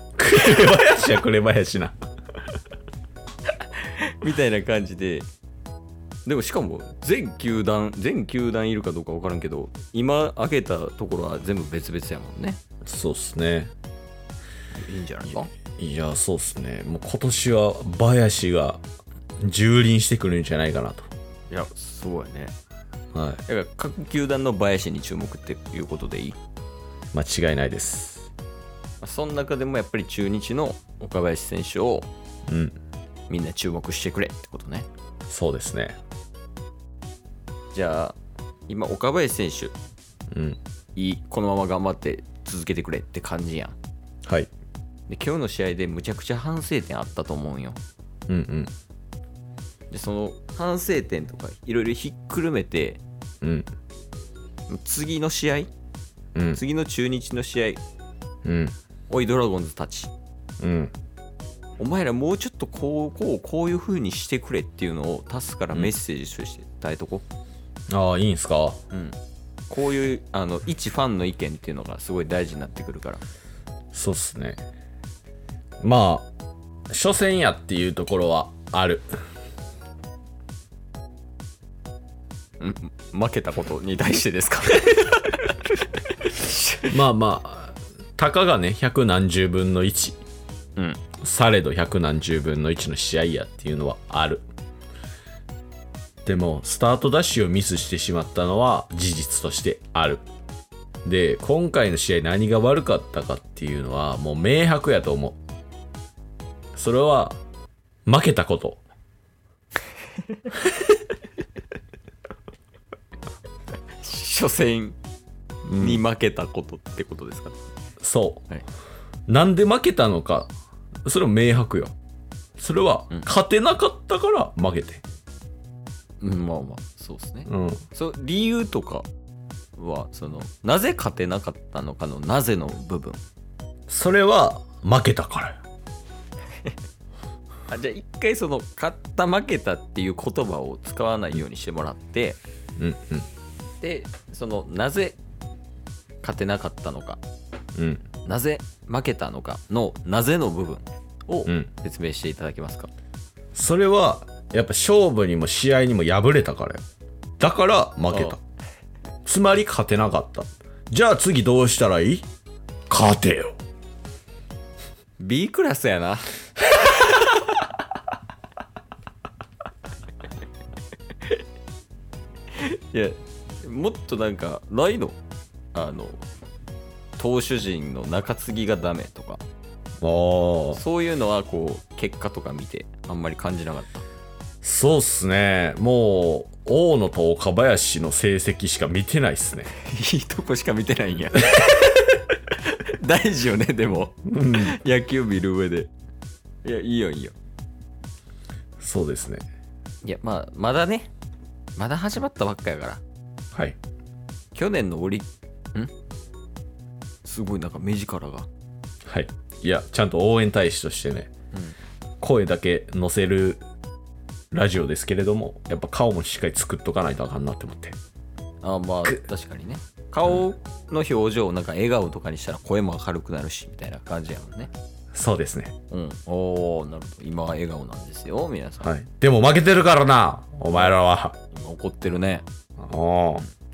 クレ林はクレ林な。みたいな感じで、でもしかも全球団、全球団いるかどうか分からんけど、今開けたところは全部別々やもんね。そうっすね。いいんじゃないか。いや、そうっすね。もう今年は林が蹂躙してくるんじゃないかなと。いや、そうやね。はい。だから各球団の林に注目っていうことでいい。ま間違いないです。あその中でもやっぱり中日の岡林選手をうん。みんな注目してくれってことね。そうですね。じゃあ、今岡林選手、うん。いい、このまま頑張って続けてくれって感じやん。はい。で、今日の試合でむちゃくちゃ反省点あったと思うんよ。うんうん。でその反省点とかいろいろひっくるめてうん。次の試合うん。次の中日の試合うん。おいドラゴンズたちうん。お前らもうちょっとこうこうこういう風にしてくれっていうのをタスからメッセージとして伝えとこああ、いいんすかう、うん、こういうあの一ファンの意見っていうのがすごい大事になってくるからそうっすね。まあ、初戦やっていうところはある。負けたことに対してですかまあまあ、たかがね、百何十分の1。うんされど百何十分の1の試合やっていうのはある。でも、スタートダッシュをミスしてしまったのは事実としてある。で、今回の試合何が悪かったかっていうのはもう明白やと思う。それは、負けたこと。 初戦に負けたことってことですか、そう、はいなんで負けたのかそれも明白よそれはうん勝てなかったから負けてうん、まあまあそうですねうんそう理由とかはそのなぜ勝てなかったのかのなぜの部分それは負けたからよあじゃあ一回その勝った負けたっていう言葉を使わないようにしてもらってうんでそのなぜ勝てなかったのかうんうんなぜ負けたのかのなぜの部分をうん説明していただけますか、それはやっぱ勝負にも試合にも敗れたからよだから負けあたつまり勝てなかったじゃあ次どうしたらいい勝てよ B クラスやな いやもっとなんかないのあの投手陣の中継ぎがダメとかああそういうのはこう結果とか見てあんまり感じなかったそうっすねもう大野と岡林の成績しか見てないっすね いいとこしか見てないんや 大事よねでも野球見る上でいやいいよいいよ そうですねいやまあまだねまだ始まったばっかやからはい去年のオリんすごいなんか目力がはいいやちゃんと応援大使としてね、声だけ載せるラジオですけれどもやっぱ顔もしっかり作っとかないとあかんなって思ってあまあ確かにね顔の表情をなんか笑顔とかにしたら声も明るくなるしみたいな感じやもんねそうですねうんおおなるほど今は笑顔なんですよ皆さん、はいでも負けてるからなお前らは今怒ってるねお